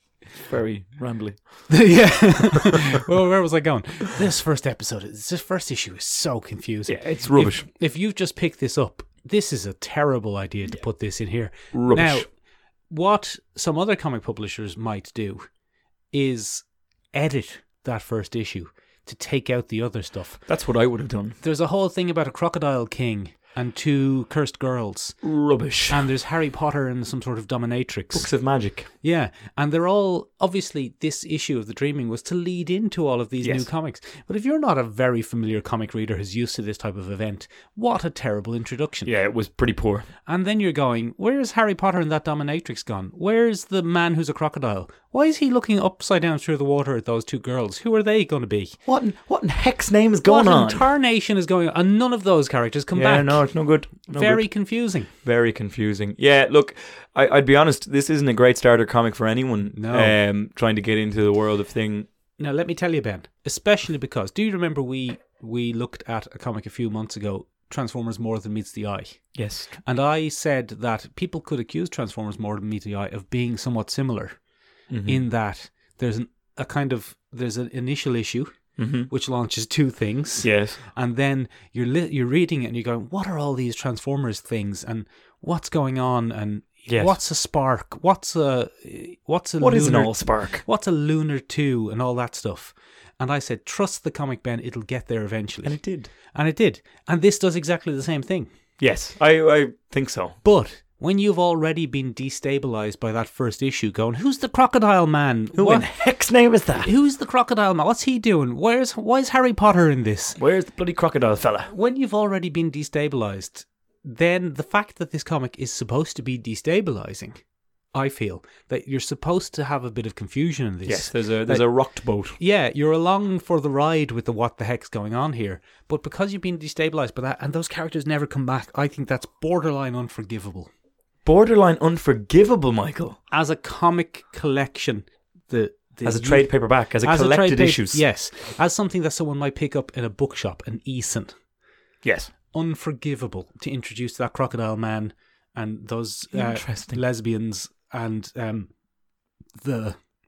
Very rambly. yeah. well, where was I going? This first episode, is- this first issue is so confusing. Yeah, it's rubbish. If, if you've just picked this up, this is a terrible idea to put this in here. Rubbish. Now, what some other comic publishers might do is edit that first issue to take out the other stuff. That's what I would have done. There's a whole thing about a crocodile king and two cursed girls, Rubbish. and there's Harry Potter and some sort of dominatrix. Ah, Books of magic. Yeah, and they're all obviously this issue of the Dreaming was to lead into all of these Yes. new comics. But if you're not a very familiar comic reader who's used to this type of event, what a terrible introduction! Yeah, it was pretty poor. And then you're going, where's Harry Potter and that dominatrix gone? Where's the man who's a crocodile? Why is he looking upside down through the water at those two girls? Who are they going to be? What in, what in heck's name is going what on? in tarnation is going on? And none of those characters come yeah, back. no, it's no good. No good. very confusing. Very confusing. Yeah, look, I, I'd be honest. This isn't a great starter comic for anyone No. um, trying to get into the world of thing. Now let me tell you, Ben. Especially because do you remember we we looked at a comic a few months ago, Transformers More Than Meets the Eye, Yes, and I said that people could accuse Transformers More Than Meets the Eye of being somewhat similar, Mm-hmm. in that there's an, a kind of there's an initial issue which launches two things, Mm-hmm. yes, and then you're li- you're reading it and you're going, what are all these Transformers things and what's going on and Yes. what's a spark, what's a what's a What is an lunar all spark? What's a Lunar 2 and all that stuff? And I said, trust the comic, Ben, it'll get there eventually. And it did. And it did. And this does exactly the same thing. Yes, I, I think so. But when you've already been destabilized by that first issue, going, who's the crocodile man? Who in What- heck's name is that? Who's the crocodile man? What's he doing? Where's why is Harry Potter in this? Where's the bloody crocodile fella? When you've already been destabilized, then the fact that this comic is supposed to be destabilizing I feel that you're supposed to have a bit of confusion in this. Yes, there's a there's a rocked boat. Yeah, you're along for the ride with the what the heck's going on here, but because you've been destabilized by that and those characters never come back, I think that's borderline unforgivable. Borderline unforgivable, Michael. As a comic collection, the, the As a trade paperback, as a as a trade collected pa- issues. yes, as something that someone might pick up in a bookshop, an E Eason, Yes. unforgivable to introduce that crocodile man and those uh, Interesting. lesbians and um, the